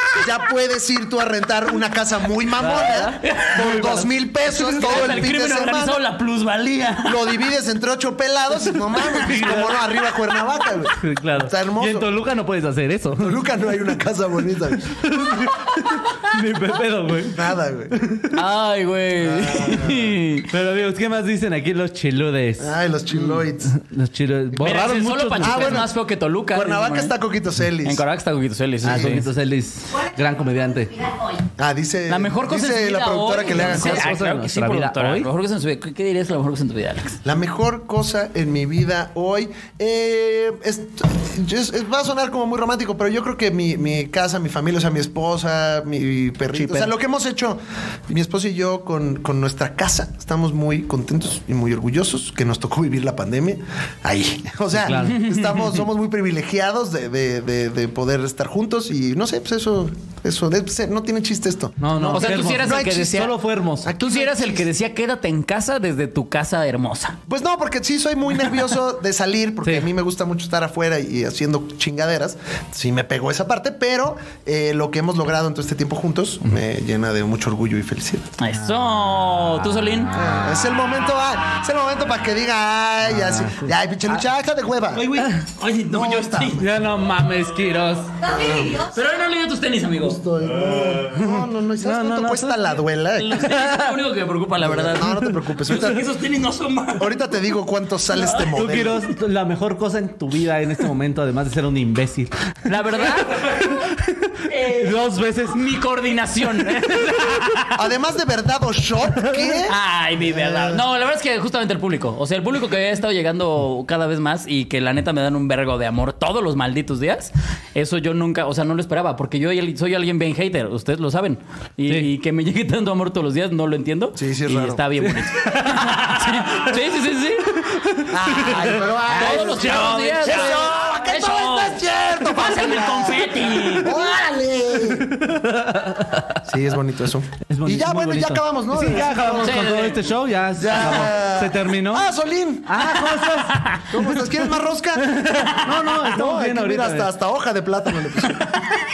ya puedes ir tú a rentar una casa muy Ah, mamona por dos mil pesos todo el, el fin de crimen semana. organizado, la plusvalía. Lo divides entre ocho pelados y no mames, pues, como no, arriba Cuernavaca, güey. Sí, claro. Está hermoso. Y en Toluca no puedes hacer eso. En Toluca no hay una casa bonita, güey. Ni pe- pedo, güey. Nada, güey. Ay, Ah, güey. Pero amigos, ¿qué más dicen aquí los chiludes? Ay, los chiloids. Los chiludes. Borraron Mira, Borraron si muchos. solo Pachuca Ah, bueno. es más feo que Toluca. Cuernavaca Dice, está Coquito Celis. En Cuernavaca está Coquito Celis. sí, Ah, sí. Coquito Celis, gran comediante. Hoy. Ah, dice. La mejor cosa dice en su la vida productora hoy. que le hagan Sí, caso. ah, claro que sí, nuestra vida productora. hoy. La mejor cosa en su vida. ¿Qué qué dirías de la mejor cosa en tu vida, Alex? La mejor cosa en mi vida hoy. eh, es- es- es- va a sonar como muy romántico, pero yo creo que mi, mi casa, mi familia, o sea, mi esposa, mi perrito. O sea, lo que hemos hecho, mi esposa y yo con, con nuestra casa, estamos muy contentos y muy orgullosos que nos tocó vivir la pandemia ahí. O sea, Claro. estamos, somos muy privilegiados de, de- de- de poder estar juntos y no sé, pues eso, eso, de- no tiene chiste esto. No, no. o sea, qué tú hermoso. sí eras No el que existe, decía. Ah, Solo fue hermoso. Tú sí eras el que decía quédate en casa desde tu casa hermosa. Pues no, porque sí soy muy nervioso de salir, porque Sí. a mí me gusta mucho estar afuera y haciendo chingaderas. Sí me pegó esa parte, pero eh, lo que hemos logrado en todo este tiempo juntos me llena de mucho orgullo y felicidad. Ah. Eso. ¿Tú, Solín? Es el momento, ah, es el momento para que diga, ay, así, ay, pinche luchaca de hueva. güey. Ay, no, yo estoy. Ya no mames, Kiros. ¿Estás bien, idiota? Pero hoy no le dio tus tenis, amigos. Estoy- No, no, no, ¿y ¿sabes No, no, cuánto no, cuesta tú- la duela? eh? Los tenis es lo único que me preocupa, la verdad. No, no te preocupes. Esos, Ahorita, esos tenis no son malos. ahorita te digo cuánto sale este Tú, modelo. Kiros, la mejor cosa en tu vida en este momento, además de ser un imbécil. La verdad, Dos veces. Eh, mi coordinación. Además de verdad o shot, ¿qué? Ay, mi Eh. verdad. No, la verdad es que justamente el público. O sea, el público que ha estado llegando cada vez más y que la neta me dan un vergo de amor todos los malditos días. Eso yo nunca, o sea, no lo esperaba. Porque yo soy alguien bien hater, ustedes lo saben. Y, Sí. y que me llegue tanto amor todos los días, no lo entiendo. Sí, sí, es Y raro. está bien bonito. sí, sí, sí, sí. Ay, pero ay, Todos los shot, días, shot, güey. acá ¡Eso! ¡No está cierto! ¡Pásenme el confeti! ¡Órale! Sí, es bonito eso. Es boni- y ya, muy bueno, bonito. ya acabamos, ¿no? Sí, ya acabamos Sí, con todo sí. este show. Ya, se Ya. acabó. Se terminó. ¡Ah, Solín! Ah, ¿cómo estás? ¿Cómo estás? ¿Quieres más rosca? No, no, estamos bien aquí, ahorita, mira, hasta, eh. hasta hoja de plátano le puse.